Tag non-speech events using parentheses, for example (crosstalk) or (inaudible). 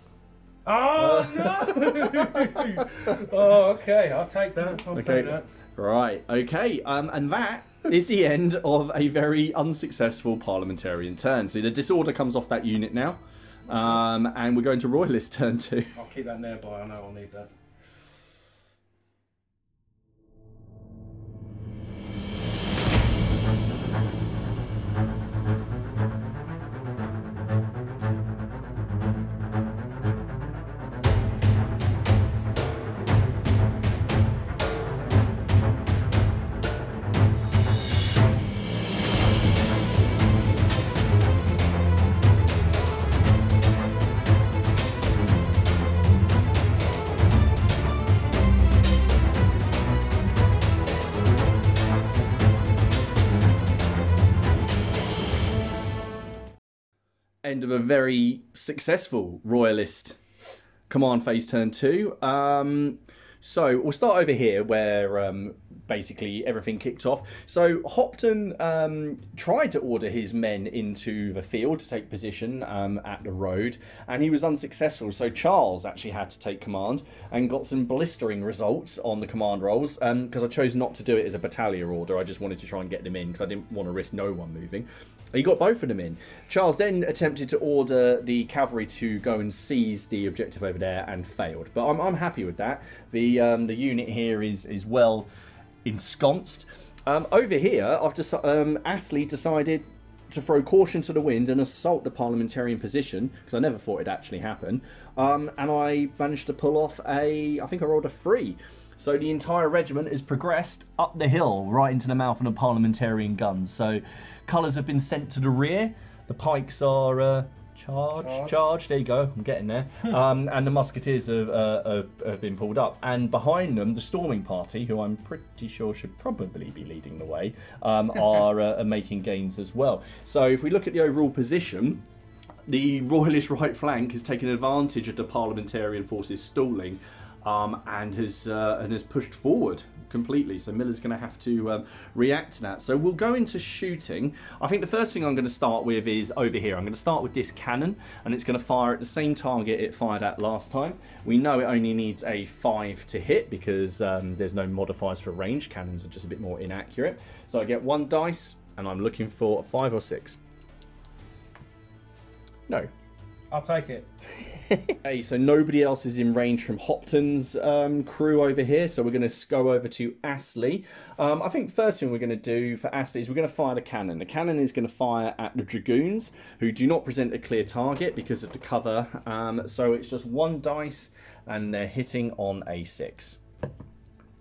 Oh no! (laughs) oh, okay. I'll take that. I'll Okay. take that. Right. Okay. Um, and that is the end of a very unsuccessful parliamentarian turn. So the disorder comes off that unit now, um, and we're going to royalist turn two. I'll keep that nearby. I know I'll need that. End of a very successful royalist command phase turn two. Um, so we'll start over here where um, basically everything kicked off. So Hopton um, tried to order his men into the field to take position um, at the road, and he was unsuccessful. So Charles actually had to take command and got some blistering results on the command rolls because I chose not to do it as a battalion order. I just wanted to try and get them in because I didn't want to risk no one moving. He got both of them in. Charles then attempted to order the cavalry to go and seize the objective over there and failed. But I'm, I'm happy with that. The um, the unit here is is well ensconced. Um, over here, I've um, Astley decided to throw caution to the wind and assault the parliamentarian position because I never thought it'd actually happen. Um, and I managed to pull off a, I think I rolled a three. So the entire regiment has progressed up the hill right into the mouth of the parliamentarian guns. So colours have been sent to the rear. The pikes are uh, charge, Charged. charged. There you go. I'm getting there. (laughs) um, and the musketeers have, uh, have, have been pulled up. And behind them, the storming party, who I'm pretty sure should probably be leading the way, um, (laughs) are, uh, are making gains as well. So if we look at the overall position, the royalist right flank is taking advantage of the parliamentarian forces stalling um, and has uh, and has pushed forward completely. So Miller's going to have to um, react to that. So we'll go into shooting. I think the first thing I'm going to start with is over here. I'm going to start with this cannon, and it's going to fire at the same target it fired at last time. We know it only needs a five to hit because um, there's no modifiers for range. Cannons are just a bit more inaccurate. So I get one dice, and I'm looking for a five or six. No, I'll take it. (laughs) Okay, so nobody else is in range from Hopton's um, crew over here, so we're going to go over to Astley. Um, I think first thing we're going to do for Astley is we're going to fire the cannon. The cannon is going to fire at the dragoons, who do not present a clear target because of the cover. Um, so it's just one dice, and they're hitting on a six.